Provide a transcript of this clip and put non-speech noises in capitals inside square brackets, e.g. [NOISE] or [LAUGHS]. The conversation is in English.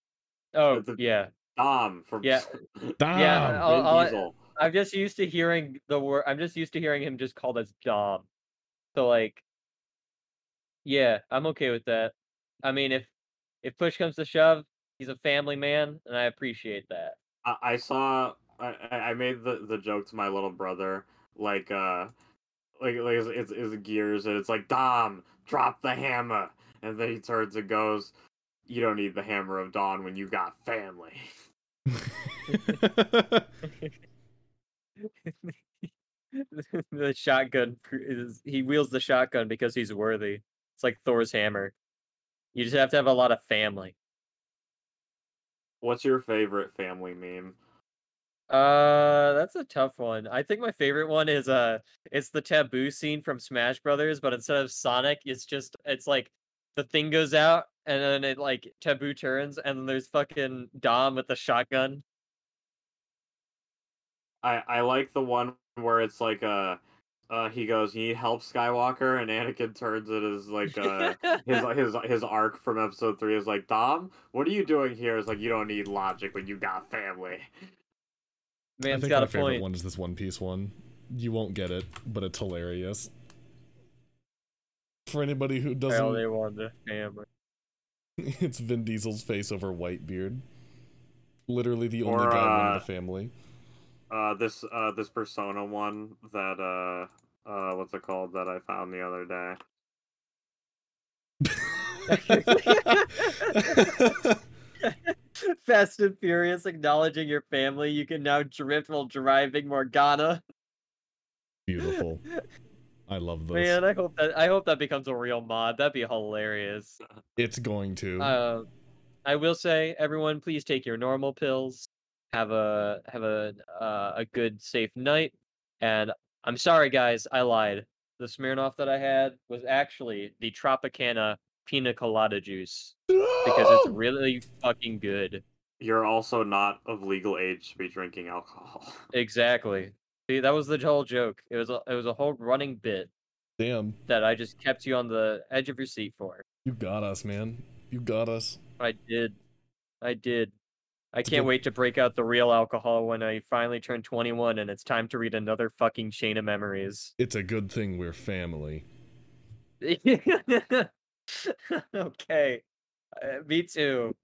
Oh, the- yeah. Dom from Yeah. [LAUGHS] Damn! Yeah, I'll- Vin I'll- Diesel. I'm just used to hearing the word. I'm just used to hearing him just called as Dom. So like, yeah, I'm okay with that. I mean, if if push comes to shove, he's a family man, and I appreciate that. I, I saw. I, I I made the, the joke to my little brother, like uh, like like it's, it's, it's gears, and it's like Dom, drop the hammer, and then he turns and goes, "You don't need the hammer of dawn when you got family." [LAUGHS] the shotgun is he wields the shotgun because he's worthy. It's like Thor's hammer. You just have to have a lot of family. What's your favorite family meme? Uh, that's a tough one. I think my favorite one is uh, it's the Tabuu scene from Smash Brothers, but instead of Sonic, it's just it's like the thing goes out and then it like Tabuu turns and then there's fucking Dom with the shotgun. I I like the one where it's like uh uh, he goes, "You need help, Skywalker," and Anakin turns it as like uh, his [LAUGHS] his his arc from Episode Three is like, "Dom, what are you doing here?" It's like you don't need logic when you got family. I think got my a favorite point. one is this One Piece one. You won't get it, but it's hilarious. For anybody who doesn't, they want the family. [LAUGHS] it's Vin Diesel's face over Whitebeard. Literally the only guy one in uh, the family. Uh, this uh this Persona one that uh uh what's it called that I found the other day. [LAUGHS] [LAUGHS] Fast and Furious acknowledging your family. You can now drift while driving Morgana. Beautiful. [LAUGHS] I love this. Man, I hope that I hope that becomes a real mod. That'd be hilarious. It's going to. Uh, I will say, everyone, please take your normal pills. Have a have a uh, a good safe night. And I'm sorry, guys, I lied. The Smirnoff that I had was actually the Tropicana Pina Colada juice because it's really fucking good. You're also not of legal age to be drinking alcohol. [LAUGHS] Exactly. See, that was the whole joke. It was a, it was a whole running bit Damn, that I just kept you on the edge of your seat for. you got us, man. You got us. I did. I did. I It's can't good- wait to break out the real alcohol when I finally turn 21 and it's time to read another fucking chain of memories. It's a good thing we're family. [LAUGHS] [LAUGHS] okay. Uh, me too.